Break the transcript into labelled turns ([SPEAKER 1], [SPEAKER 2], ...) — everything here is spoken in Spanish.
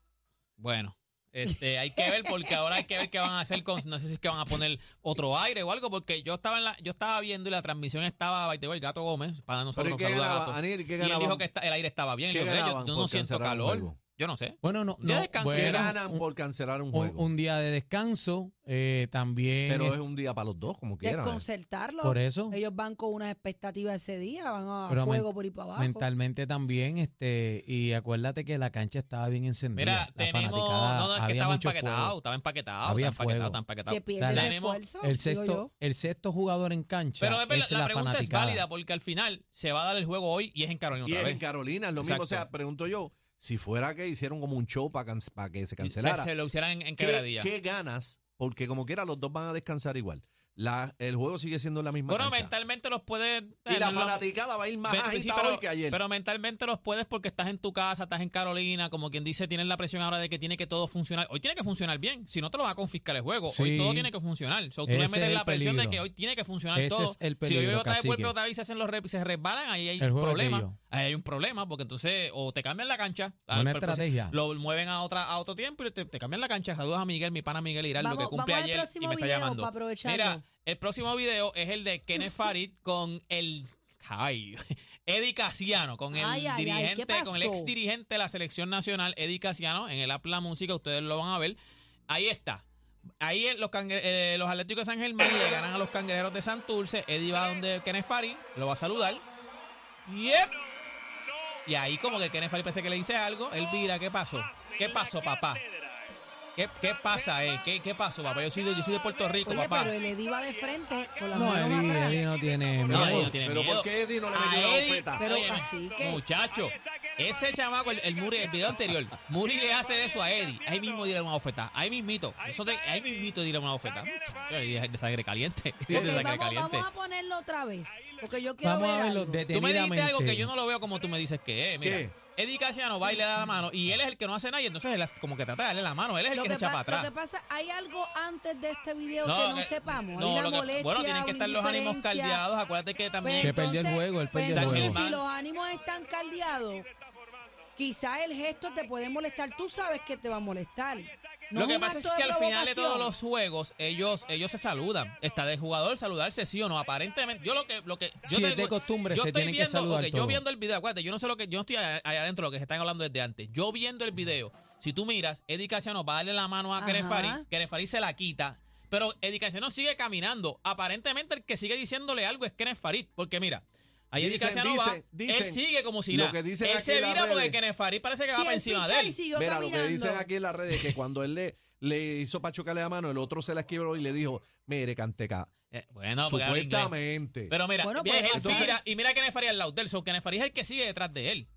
[SPEAKER 1] Bueno, este, hay que ver porque ahora hay que ver qué van a hacer con, no sé si es que van a poner otro aire o algo, porque yo estaba en la, yo estaba viendo y la transmisión estaba, by the way, Gato Gómez, para nosotros,
[SPEAKER 2] Pero ¿y
[SPEAKER 1] un
[SPEAKER 2] qué
[SPEAKER 1] saludo a
[SPEAKER 2] ganaba,
[SPEAKER 1] Gato.
[SPEAKER 2] Aniel, qué
[SPEAKER 1] y él dijo
[SPEAKER 2] ganaban?
[SPEAKER 1] que está- el aire estaba bien,
[SPEAKER 2] ¿Qué
[SPEAKER 1] yo, creo, yo-
[SPEAKER 2] ganaban
[SPEAKER 1] yo no
[SPEAKER 2] por
[SPEAKER 1] siento
[SPEAKER 2] cancelar un
[SPEAKER 1] calor,
[SPEAKER 2] juego?
[SPEAKER 1] yo no sé.
[SPEAKER 3] Bueno, no,
[SPEAKER 1] Ya
[SPEAKER 3] no,
[SPEAKER 1] descansó.
[SPEAKER 2] ¿Qué
[SPEAKER 1] Era
[SPEAKER 3] bueno,
[SPEAKER 2] ganan
[SPEAKER 3] un,
[SPEAKER 2] por cancelar un
[SPEAKER 3] un-
[SPEAKER 2] juego?
[SPEAKER 3] un día de descanso, eh, también.
[SPEAKER 2] pero
[SPEAKER 3] este,
[SPEAKER 2] es un día para los dos, como quieran.
[SPEAKER 4] Desconcertarlo.
[SPEAKER 3] Por eso.
[SPEAKER 4] Ellos van con unas expectativas ese día, van a
[SPEAKER 3] Pero
[SPEAKER 4] fuego
[SPEAKER 3] men-
[SPEAKER 4] por ir para abajo.
[SPEAKER 3] Mentalmente también, este, y acuérdate que la cancha estaba bien encendida.
[SPEAKER 1] Mira,
[SPEAKER 3] la
[SPEAKER 1] tenemos,
[SPEAKER 3] fanaticada,
[SPEAKER 1] no, no, es que
[SPEAKER 3] había
[SPEAKER 1] estaba
[SPEAKER 3] mucho fuego.
[SPEAKER 1] empaquetado, estaba empaquetado,
[SPEAKER 3] Había
[SPEAKER 1] estaba empaquetado,
[SPEAKER 3] fuego.
[SPEAKER 1] estaba empaquetado.
[SPEAKER 4] Se pierde
[SPEAKER 3] la-
[SPEAKER 4] ese
[SPEAKER 1] Tenemos-
[SPEAKER 4] esfuerzo,
[SPEAKER 3] El
[SPEAKER 4] digo
[SPEAKER 3] sexto, el sexto jugador en cancha.
[SPEAKER 1] pero es verdad,
[SPEAKER 3] es
[SPEAKER 1] la,
[SPEAKER 3] la,
[SPEAKER 1] pregunta es
[SPEAKER 3] fanaticada.
[SPEAKER 1] válida pues. porque al final se va a dar el juego hoy y es en Carolina
[SPEAKER 2] Y
[SPEAKER 1] otra
[SPEAKER 2] es
[SPEAKER 1] vez.
[SPEAKER 2] en Carolina, es lo mismo.
[SPEAKER 1] Exacto.
[SPEAKER 2] O sea, pregunto yo, si fuera que hicieron como un show para que se
[SPEAKER 1] O sea,
[SPEAKER 2] cancelara,
[SPEAKER 1] se lo hicieran en, en
[SPEAKER 2] ¿qué,
[SPEAKER 1] quebradilla.
[SPEAKER 2] qué ganas? Porque como quiera, los dos van a descansar igual. la- el juego sigue siendo la misma.
[SPEAKER 1] Bueno,
[SPEAKER 2] cancha.
[SPEAKER 1] mentalmente los puedes.
[SPEAKER 2] Y la
[SPEAKER 1] eh, los-
[SPEAKER 2] fanaticada va a ir más
[SPEAKER 1] Ve-
[SPEAKER 2] agitada
[SPEAKER 1] sí, pero,
[SPEAKER 2] hoy que ayer.
[SPEAKER 1] pero mentalmente los puedes porque estás en tu casa, estás en Carolina, como quien dice, tienes la presión ahora de que tiene que todo funcionar. Hoy tiene que funcionar bien, si no te lo va a confiscar el juego.
[SPEAKER 3] Sí.
[SPEAKER 1] Hoy todo tiene que funcionar. So, tú
[SPEAKER 3] Ese
[SPEAKER 1] le
[SPEAKER 3] es
[SPEAKER 1] metes
[SPEAKER 3] el
[SPEAKER 1] la presión
[SPEAKER 3] peligro.
[SPEAKER 1] de que hoy tiene que funcionar
[SPEAKER 3] Ese
[SPEAKER 1] todo.
[SPEAKER 3] es el
[SPEAKER 1] si hoy
[SPEAKER 3] peligro,
[SPEAKER 1] otra vez vuelve
[SPEAKER 3] cacique.
[SPEAKER 1] otra vez y se hacen los rep- se resbalan, ahí hay
[SPEAKER 3] El juego es de ellos.
[SPEAKER 1] problema. Ahí hay un problema porque entonces o te cambian la cancha, al
[SPEAKER 3] Buena
[SPEAKER 1] propósito,
[SPEAKER 3] estrategia.
[SPEAKER 1] lo mueven a otra a otro tiempo y te, te cambian la cancha. Saludos a Miguel, mi pana Miguel Hidalgo
[SPEAKER 4] Vamos-
[SPEAKER 1] que cumple
[SPEAKER 4] vamos al
[SPEAKER 1] ayer y
[SPEAKER 4] próximo
[SPEAKER 1] me está
[SPEAKER 4] video
[SPEAKER 1] llamando.
[SPEAKER 4] para aprovecharlo.
[SPEAKER 1] Mira, el próximo video es el de Kenneth Farid con el. Ay, Eddie Casiano, con el
[SPEAKER 4] Ay, ay, ay,
[SPEAKER 1] dirigente,
[SPEAKER 4] ¿qué
[SPEAKER 1] con el ex
[SPEAKER 4] pasó?
[SPEAKER 1] dirigente de la selección nacional, Eddie Casiano, en el app La Música, ustedes lo van a ver. Ahí está. Ahí eh, los, cangre- eh, los Atléticos de San Germán le ganan a los cangrejeros de Santurce. Eddie va donde Kenneth Farid, lo va a saludar. Yep. Y ahí como que Kenneth Farid parece que le dice algo. Elvira, ¿qué pasó? ¿Qué pasó, papá? ¿Qué, qué pasa, eh? ¿Qué, qué pasó, papá? Yo soy de, yo soy de Puerto Rico,
[SPEAKER 4] Oye,
[SPEAKER 1] papá.
[SPEAKER 4] pero el Eddie va de frente con la
[SPEAKER 3] No,
[SPEAKER 4] mano va
[SPEAKER 3] Eddie,
[SPEAKER 4] atrás.
[SPEAKER 3] Eddie no tiene
[SPEAKER 1] No, Eddie
[SPEAKER 3] miedo.
[SPEAKER 1] no tiene
[SPEAKER 2] Pero
[SPEAKER 1] miedo.
[SPEAKER 2] ¿por qué Eddie no le
[SPEAKER 1] A
[SPEAKER 2] metió la
[SPEAKER 1] Eddie-
[SPEAKER 2] bofeta?
[SPEAKER 4] Pero,
[SPEAKER 1] Oye,
[SPEAKER 4] cacique.
[SPEAKER 1] Muchacho, ese chamaco, el, el Muri, el video anterior, Muri le hace eso a Eddie. Ahí mismo dile una bofeta. Ahí mismito. Eso de- ahí mismito dile una bofeta. Muchacho, Eddie es de sangre caliente. Es
[SPEAKER 4] Ok,
[SPEAKER 1] de sangre
[SPEAKER 4] vamos,
[SPEAKER 1] caliente.
[SPEAKER 4] vamos a ponerlo otra vez. Porque yo quiero
[SPEAKER 3] Vamos
[SPEAKER 4] ver
[SPEAKER 3] a verlo
[SPEAKER 4] algo.
[SPEAKER 1] Tú me
[SPEAKER 3] detenidamente.
[SPEAKER 1] dijiste algo que yo no lo veo como tú me dices que es. Mira,
[SPEAKER 2] ¿Qué?
[SPEAKER 1] Eddie Casiano va y le da la mano y él es el que no hace nada y entonces él como que trata de darle la mano. Él es el
[SPEAKER 4] Lo
[SPEAKER 1] que,
[SPEAKER 4] que,
[SPEAKER 1] se echa
[SPEAKER 4] pa-
[SPEAKER 1] para
[SPEAKER 4] lo que
[SPEAKER 1] atrás.
[SPEAKER 4] pasa, hay algo antes de este video que no
[SPEAKER 1] que-
[SPEAKER 4] sepamos.
[SPEAKER 1] no,
[SPEAKER 4] hay
[SPEAKER 1] lo
[SPEAKER 4] una
[SPEAKER 1] que-
[SPEAKER 4] molestia,
[SPEAKER 1] bueno, tienen que estar los ánimos
[SPEAKER 4] indiferencia. Pues
[SPEAKER 1] caldeados. Acuérdate que también...
[SPEAKER 3] Que perdió el juego, él perdió
[SPEAKER 1] el
[SPEAKER 4] entonces,
[SPEAKER 1] juego.
[SPEAKER 4] si los ánimos están caldeados, quizá el gesto te puede molestar. Tú sabes que te va a molestar. No
[SPEAKER 1] lo que
[SPEAKER 4] un
[SPEAKER 1] pasa es
[SPEAKER 4] acto de
[SPEAKER 1] que al final de
[SPEAKER 4] provocación.
[SPEAKER 1] todos los juegos, ellos, ellos se saludan. Está de jugador saludarse, sí o no. Aparentemente, yo lo que. Lo que yo
[SPEAKER 3] Si es de costumbre,
[SPEAKER 1] yo
[SPEAKER 3] se
[SPEAKER 1] estoy
[SPEAKER 3] tienen que
[SPEAKER 1] viendo,
[SPEAKER 3] saludar
[SPEAKER 1] ok, Yo
[SPEAKER 3] todos.
[SPEAKER 1] viendo el video, acuérdate, yo no sé lo que. Yo no estoy allá, allá adentro, lo que se están hablando desde antes. Yo viendo el video, si tú miras, Eddie Casiano va a darle la mano a
[SPEAKER 4] Ajá.
[SPEAKER 1] Kerefari. Kerefari se la quita. Pero Eddie Casiano sigue caminando. Aparentemente, el que sigue diciéndole algo es Kenneth Farid. Porque mira. Ahí Eddie
[SPEAKER 2] Dicen,
[SPEAKER 1] Casiano va,
[SPEAKER 2] dicen, dicen.
[SPEAKER 1] él sigue como si
[SPEAKER 2] Lo
[SPEAKER 1] nada.
[SPEAKER 2] que
[SPEAKER 1] Él
[SPEAKER 2] dicen aquí
[SPEAKER 1] se
[SPEAKER 2] en las
[SPEAKER 1] vira porque
[SPEAKER 2] redes.
[SPEAKER 1] Kenneth Farid parece que va
[SPEAKER 4] Si
[SPEAKER 1] para
[SPEAKER 4] el
[SPEAKER 1] encima de
[SPEAKER 4] pitcher
[SPEAKER 1] él.
[SPEAKER 4] siguió
[SPEAKER 2] Mira,
[SPEAKER 4] caminando.
[SPEAKER 2] lo que dicen aquí en las redes que cuando él le, le hizo para chocarle la mano, el otro se la quebró y le dijo, mire, Canteca,
[SPEAKER 1] Eh, Bueno, porque habla inglés.
[SPEAKER 2] supuestamente.
[SPEAKER 1] Pero mira,
[SPEAKER 4] Bueno,
[SPEAKER 1] viene
[SPEAKER 4] pues,
[SPEAKER 1] él
[SPEAKER 4] entonces-
[SPEAKER 1] mira- y mira que Farid al lado del so Kenneth Farid es el que sigue detrás de él.